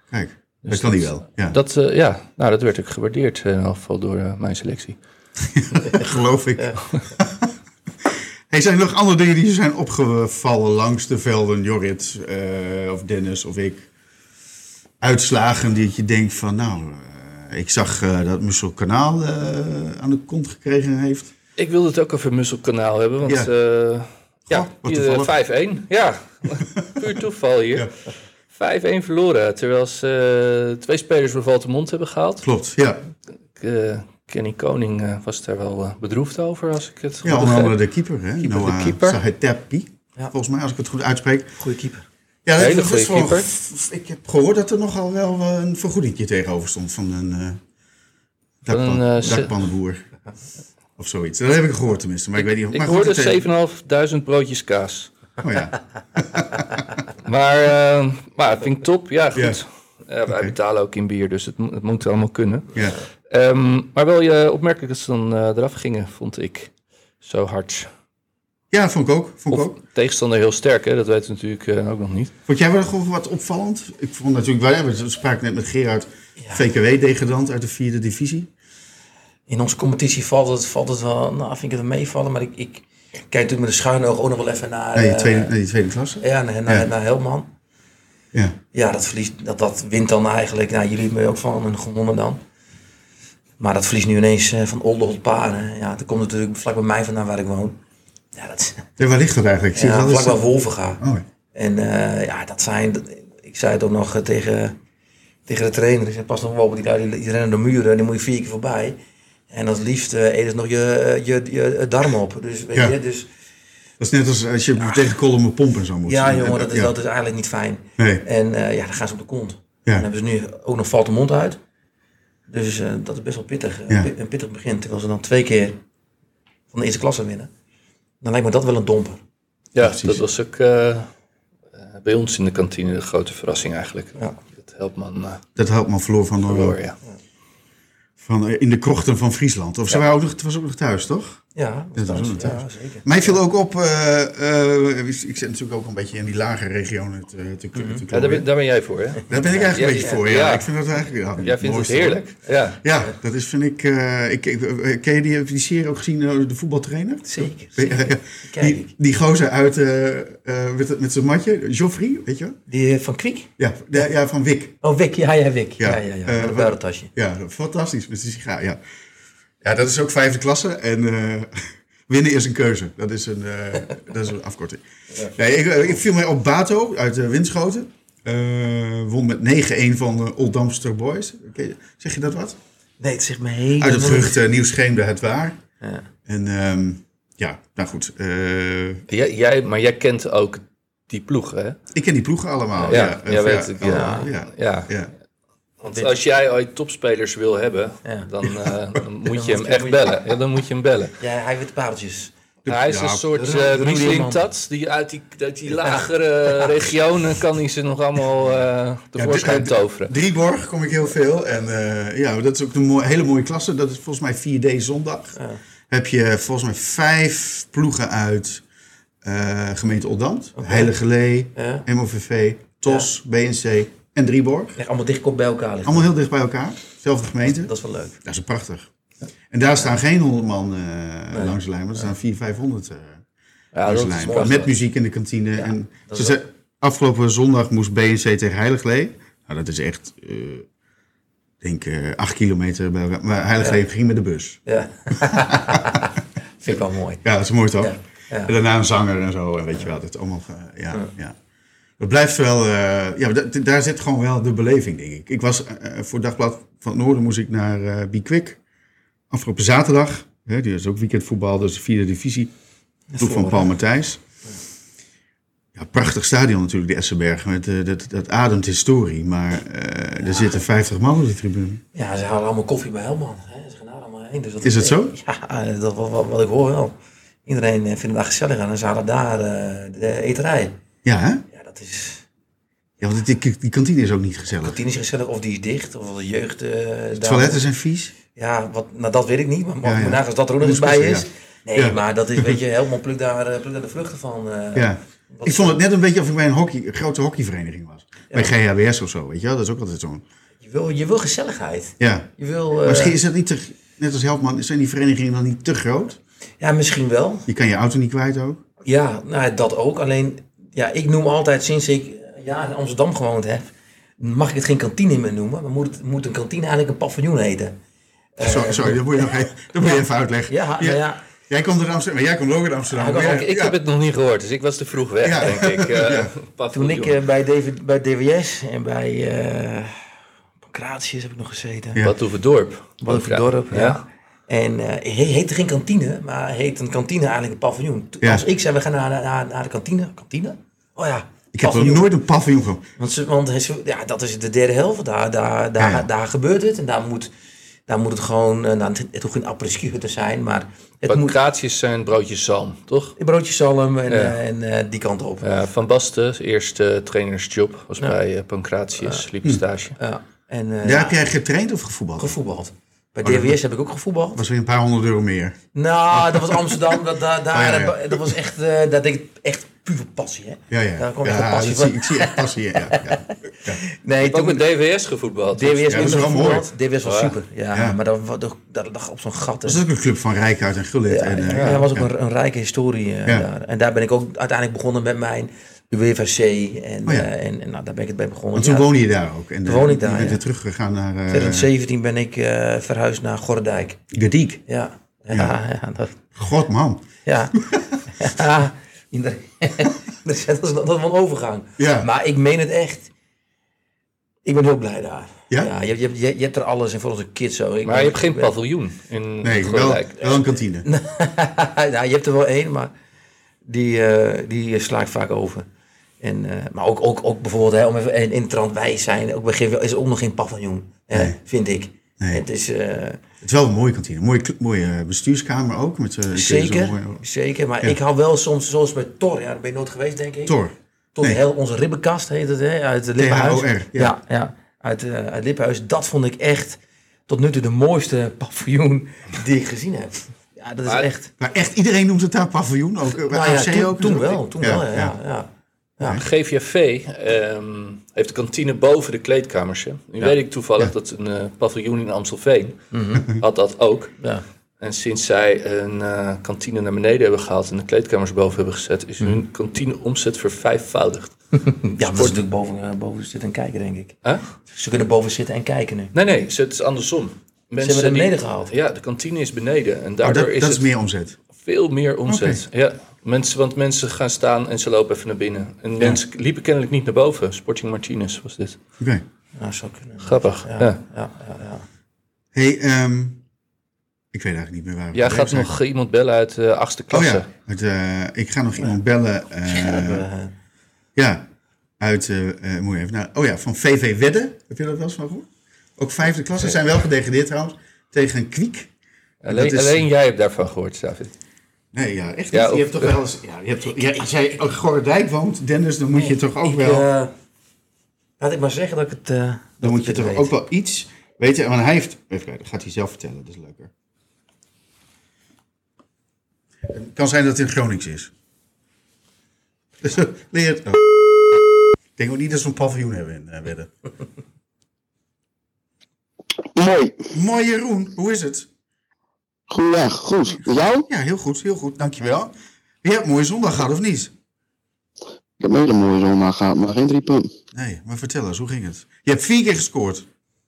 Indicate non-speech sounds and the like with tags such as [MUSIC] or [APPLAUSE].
kijk. Dus dat kan hij wel. Ja, Dat, eh, ja, nou, dat werd ook gewaardeerd eh, in elk geval door eh, mijn selectie. geloof ik. [LAUGHS] hey, zijn er nog andere dingen die je zijn opgevallen langs de velden? Jorrit eh, of Dennis of ik. Uitslagen die je denkt van... Nou, eh, ik zag eh, dat Mussel Kanaal eh, aan de kont gekregen heeft. Ik wilde het ook over Musselkanaal hebben, want Ja. Oh, ja, ja wat hier, toevallig. eh, 5-1. [LAUGHS] Ja, puur toeval hier. 5-1 verloren, terwijl ze eh, twee spelers voor Valtemont hebben gehaald. Klopt, ja. Eh, Kenny Koning eh, was daar wel eh, bedroefd over, als ik het goed Ja, onder begreep. andere de keeper. Hè? Keeper, de Noah keeper. Sahetepi, Ja. Volgens mij, als ik het goed uitspreek. Goede keeper. Ja, Hele dat is wel- goede keeper. f- Ik heb gehoord dat er nogal wel eh, een vergoedingje tegenover stond van een, eh Van dakpan, een, eh, dakpannenboer. Of zoiets. Dat heb ik gehoord tenminste. Maar ik, weet niet of- Ik maar goed, het, eh, hoorde 7.500 broodjes kaas. Oh, ja. Maar, eh, maar vind ik top. Ja, goed. Ja. Eh, wij Oké. betalen ook in bier, dus het, mo- het moet allemaal kunnen. [LAUGHS] ja. Ehm, maar wel je opmerkelijk dat ze dan eh, eraf gingen, vond ik. Zo hard. ja, vond ik ook. Vond, ik Of ook. tegenstander heel sterk, hè? dat weten we natuurlijk eh, ook nog niet. vond jij wel nog wat opvallend? Ik vond natuurlijk, wij hebben, we spraken net met Gerard, VKW-degradant uit de vierde divisie. In onze competitie valt het, valt het wel, nou vind ik het wel meevallen, maar ik, ik kijk natuurlijk met een schuine oog ook nog wel even naar, Nee, die eh, tweede, nee, die tweede klasse. ja, naar, naar, Ja. naar Helman. Ja. Ja, dat, verliest, dat, dat wint dan eigenlijk, nou jullie hebben er ook van een gewonnen dan. Maar dat verliest nu ineens eh, van Oldenholt Paren. Ja, dat komt natuurlijk vlak bij mij vandaan waar ik woon. Ja, dat is Ja, waar ligt dat eigenlijk? Ik zie ja, het wel vlak eens- bij Wolvenga. Oh, ja. En eh, ja, dat zijn. dat- Ik zei het ook nog eh, tegen, tegen de trainer. Ik zei: Pas nog wel op, die, lui, die, die rennen de muren, die moet je vier keer voorbij. En als liefst eh eet het nog je, eh, je, je, eh, darm op. Dus weet Ja. je, dus Dat is net als eh, als je tegen kolommen pompen zou moeten. ja, doen. jongen, dat is, Ja. dat is eigenlijk niet fijn. Nee. En eh, ja, dan gaan ze op de kont. Ja. En dan hebben ze nu ook nog valt de mond uit. Dus eh, dat is best wel pittig. eh, Ja. pi- Een pittig begin. Terwijl ze dan twee keer van de eerste klasse winnen. Dan lijkt me dat wel een domper. Ja, precies. dat was ook eh, eh, bij ons in de kantine de grote verrassing eigenlijk. Ja. Dat helpt man eh, Dat helpt me verloor van verloren, Noorwegen. ja. Van, eh, in de krochten van Friesland. Of ze waren ook nog, het was ook nog thuis, toch? Ja, Dat is ook ja zeker. Mij viel ook op, eh, eh, ik zit natuurlijk ook een beetje in die lage regionen te, te, te, Mhm. Ja, daar, ben, daar ben jij voor, hè? Daar ben ik eigenlijk een Ja, beetje ja, voor, ja. ja. Ik vind dat eigenlijk... ja, Jij vindt het mooiste. heerlijk. Ja. Ja, dat is, vind ik, eh, ik, ik- eh, Ken je die, heb je die serie ook gezien, eh, de voetbaltrainer? Zeker. Kijk. [LAUGHS] Die, die gozer uit, eh, eh, met, met zijn matje, Joffrey, weet je wel? Die eh, van Kwiek? Ja, de- ja van Wik. Oh, Wik. Ja, ja, Wik. Ja, Ja, ja, eh, ja. Met een wat- buideltasje. Ja, fantastisch met die sigaar. Ja. ja, dat is ook vijfde klasse. En eh, [LAUGHS] winnen is een keuze. Dat is een, eh, dat is een [LAUGHS] afkorting. Nee, ik, eh, ik viel mij op Bato uit eh, Winschoten. Eh, won met 9-1 van eh, Old Damster Boys. Ken je- Zeg je dat wat? Nee, het zegt me helemaal Uit het niks. gerucht eh, nieuw scheemde het waar. Ja. En ehm, ja, nou goed. eh, Jij, jij, maar jij kent ook die ploeg, hè? ik ken die ploegen allemaal. Ja, ja, jij Of, weet het, ja. allemaal, ja. Ja. ja. Want als jij ooit topspelers wil hebben, Ja. dan, [LAUGHS] eh, dan moet je hem moet echt je- bellen. Ja, dan moet je hem bellen. Ja, hij weet de pareltjes. hij is ja, een soort dat is een eh ruwe Michelin man. tat die uit die, uit die lagere [LAUGHS] regionen kan hij ze nog allemaal eh tevoorschijn d- toveren. Drieborg kom ik heel veel. En eh, ja, dat is ook een mooi- hele mooie klasse. Dat is volgens mij 4D zondag. Ja. Heb je volgens mij vijf ploegen uit eh, gemeente Oldambt. Heilige Lee, Ja. MOVV, TOS, BNC en Drieborg. Echt allemaal dichtkop bij elkaar liggen. Allemaal heel dicht bij elkaar. Zelfde gemeente. Dat is wel leuk. Dat is prachtig. En daar staan geen 100 man eh, langs de lijn, maar er staan 400, 500 eh, Ja, langs dat de is lijn. mooi. Met muziek in de kantine. en dat ze is zei, afgelopen zondag moest BNC tegen Heiliglee. Nou, dat is echt, eh, denk eh acht kilometer bij elkaar. Maar Heiliglee ging met de bus. Ja. [LAUGHS] Vind ik wel mooi. Ja, dat is mooi toch? Ja, ja. En daarna een zanger en zo. En weet je wel, dat allemaal. eh, ja, ja. Het blijft wel. eh, ja, da- daar zit gewoon wel de beleving, denk ik. Ik was eh, eh, voor Dagblad van het Noorden moest ik naar eh Be Quick. Afgelopen zaterdag. Hè, die is ook weekendvoetbal, dus de vierde divisie. Ploeg van Paul Matthijs. Ja, prachtig stadion natuurlijk, de Essenberg. Met, eh, dat, dat ademt historie, maar eh, er zitten 50 man op de tribune. Ja, ze halen allemaal koffie bij Helman. Hè. Ze gaan daar allemaal heen. Dus dat Is het zo? [LAUGHS] Ja, dat, wat, wat, wat ik hoor wel. Iedereen eh, vindt het daar gezellig aan. En ze halen daar eh, de eterij. Ja, hè? Ja, dat is... Ja, want die, die kantine is ook niet gezellig. Kantine is gezellig, of die is dicht, of de jeugd... eh, daar- Toiletten zijn vies. Ja, wat, nou dat weet ik niet, maar Ja, ja. vandaag als dat er ook nog eens Moest bij kosten, is... ja. Nee, Ja. maar [LAUGHS] dat is, weet je, helemaal pluk daar, eh, pluk daar de vruchten van. eh. Ja. Wat- Ik vond het net een beetje of ik bij een, hockey, een grote hockeyvereniging was. Bij GHWS of zo, weet je wel? Dat is ook altijd zo'n... Je wil, je wil gezelligheid. Ja. Je wil... eh, Maar misschien is dat niet te... Net als Helpman, zijn die verenigingen dan niet te groot? Ja, misschien wel. Je kan je auto niet kwijt ook. Ja, nou, dat ook. Alleen, ja, ik noem altijd sinds ik eh, jaren in Amsterdam gewoond heb, mag ik het geen kantine meer noemen. Maar moet, het- moet een kantine eigenlijk een paviljoen heten? Sorry, sorry dat moet je nog even, dat moet je even uitleggen. Eh, Ja, nou ja. Jij komt uit Amsterdam, maar jij komt ook uit Amsterdam. Ja, ik Maar Ik, jij- ik ja. heb het nog niet gehoord, dus ik was te vroeg weg, Ja. denk ik. Eh, Ja. Toen paviljoen. ik eh, bij, DV, bij DWS en bij eh Pancratius heb ik nog gezeten. Ja. Wat hoeveel dorp? eh, Wat een dorp, ja. ja. En eh he- heette geen kantine, maar heet een kantine eigenlijk een paviljoen. Toen- Ja. Als ik zei, we gaan naar, naar, naar de kantine. Kantine? Oh ja, Ik heb nog paviljoen. nooit een paviljoen gehad. Want, ze, want het- ja, dat is de derde helft. Daar, daar, daar, Ja, ja. daar gebeurt het. En daar moet, daar moet het gewoon... eh, Nou, het, het hoeft geen apres-ski te zijn, maar... Het moet Pancratius zijn broodjes zalm, toch? broodjes zalm en, Ja. eh, en eh, die kant op. Ja, van Basten, eerste trainersjob, was bij eh, Ah. Pancratius, liep Hm. stage. Ja. En eh, Daar heb jij getraind of gevoetbald? gevoetbald. Bij Oh, dat- DWS heb ik ook gevoetbald. was weer een paar honderd euro meer. Nou, dat was Amsterdam. Dat, daar, daar, Oh, ja, ja. heb- Dat was echt, eh daar denk ik echt puur passie, hè? Ja, ja. Daar kwam echt ja, een passie dat van. zie, ik zie echt passie. Ja, ja, ja. Nee, Ik heb toen, ook met DWS gevoetbald. dus- DWS dat minder is wel mooi. gevoetbald. DWS was Ja. super. Ja, Ja. maar dat, dat, dat lag op zo'n gat. hè. Dat is ook een club van Rijkaard en Gullit. Ja, en, eh, ja, er was ook een, een rijke historie eh, Ja. daar. En daar ben ik ook uiteindelijk begonnen met mijn UEFA C. En, Oh ja. eh, en, en nou, daar ben ik het bij begonnen. Want toen Ja, woonde je daar ook. eh, En eh, Toen woonde ik daar, Je bent ja. weer teruggegaan naar eh, In 2017 ben ik eh, verhuisd naar Gordijk. Gediek. Ja. Ja, Ja. ja. [LAUGHS] dat, God, man. ja. [LAUGHS] Ah, ja. [LAUGHS] Ieder- dat is dat is wel een overgang. Ja. Maar ik meen het echt. Ik ben heel blij daar. Ja? je, je, je, je hebt er alles in voor onze kids zo. Ik Maar je hebt geen [LAUGHS] pad. paviljoen in Nee, wel, Groenwijk. wel een kantine. nou, je hebt er wel één, maar die, eh, die sla ik vaak over. En, eh, maar ook, ook, ook bijvoorbeeld, hè, om even in, in wijs zijn, ook bij GVL is er ook nog geen paviljoen, hè, vind ik. Nee. Het is eh, Het is wel een mooie kantine. Mooie, cl- mooie eh, bestuurskamer ook. Met, eh, kun je zeker, zo'n mooie- zeker, maar Ja. ik hou wel soms, zoals bij Tor, ja, daar ben je nooit geweest, denk ik. Tor. Tot Nee. heel onze ribbenkast heet het, hè, uit het Lippenhuis. THOR, ja. ja. ja, uit, eh, uit Lippenhuis. Dat vond ik echt tot nu toe de mooiste paviljoen die ik gezien heb. Ja, dat is Maar- echt. Maar echt, iedereen noemt het daar paviljoen. Ook, eh, bij Nou ja, AFC toen, ook. toen Zo. wel, toen wel, ja. ja, ja. GVV ehm, heeft de kantine boven de kleedkamers. hè. Nu weet ik toevallig dat een eh, paviljoen in Amstelveen had dat ook. Mhm. Ja. En sinds zij een eh, kantine naar beneden hebben gehaald en de kleedkamers boven hebben gezet, is Mhm. hun kantineomzet vervijfvoudigd. Ja, maar dat is natuurlijk boven, eh, boven zitten en kijken, denk ik. Huh? Ze kunnen boven zitten en kijken nu. Nee, nee, het is andersom. Mensen hebben het die- beneden gehaald. Ja, de kantine is beneden. En Maar daardoor dat, is dat het is meer omzet. veel meer omzet. Ja, mensen, want mensen gaan staan en ze lopen even naar binnen. En mensen liepen kennelijk niet naar boven. Sporting Martinez was dit. Oké. Nou, zou kunnen. Grappig. Ja, Ja. ja, ja. ja, Hey, ehm, ik weet eigenlijk niet meer waar we Jij gebleven gaat zijn. nog iemand bellen uit de achtste Oh klasse. ja, uit, eh, ik ga nog iemand bellen. eh, Eh, ja, uit, eh, eh, moet je even naar, oh ja, van VV Wedden. Heb je dat wel eens van gehoord? Ook vijfde klasse, zijn wel gedegradeerd trouwens. Tegen een kwiek. Alleen, Dat is- alleen jij hebt daarvan gehoord, David. Nee, ja, echt niet. Ja, je of- hebt toch wel eens, ja, je hebt toch, ja, als jij op Gorendijk woont, Dennis, dan moet je toch ook wel, eh, laat ik maar zeggen dat ik het. eh, dat dan moet ik je het toch weet. ook wel iets weten. Want hij heeft, even kijken, dat gaat hij zelf vertellen, dat is leuker. Het kan zijn dat het in Gronings is. [LAUGHS] Dus eh, leer het. oh. Ik denk ook niet dat ze een paviljoen hebben in eh, Wedden. Mooi. Mooi Jeroen, hoe is het? Goedendag. Goed. Jou? Ja, heel goed, heel goed, dankjewel. Je hebt een mooie zondag gehad, of niet? Ik heb een hele mooie zondag gehad, maar geen drie punten. Nee, maar vertel eens, hoe ging het? Je hebt vier keer gescoord.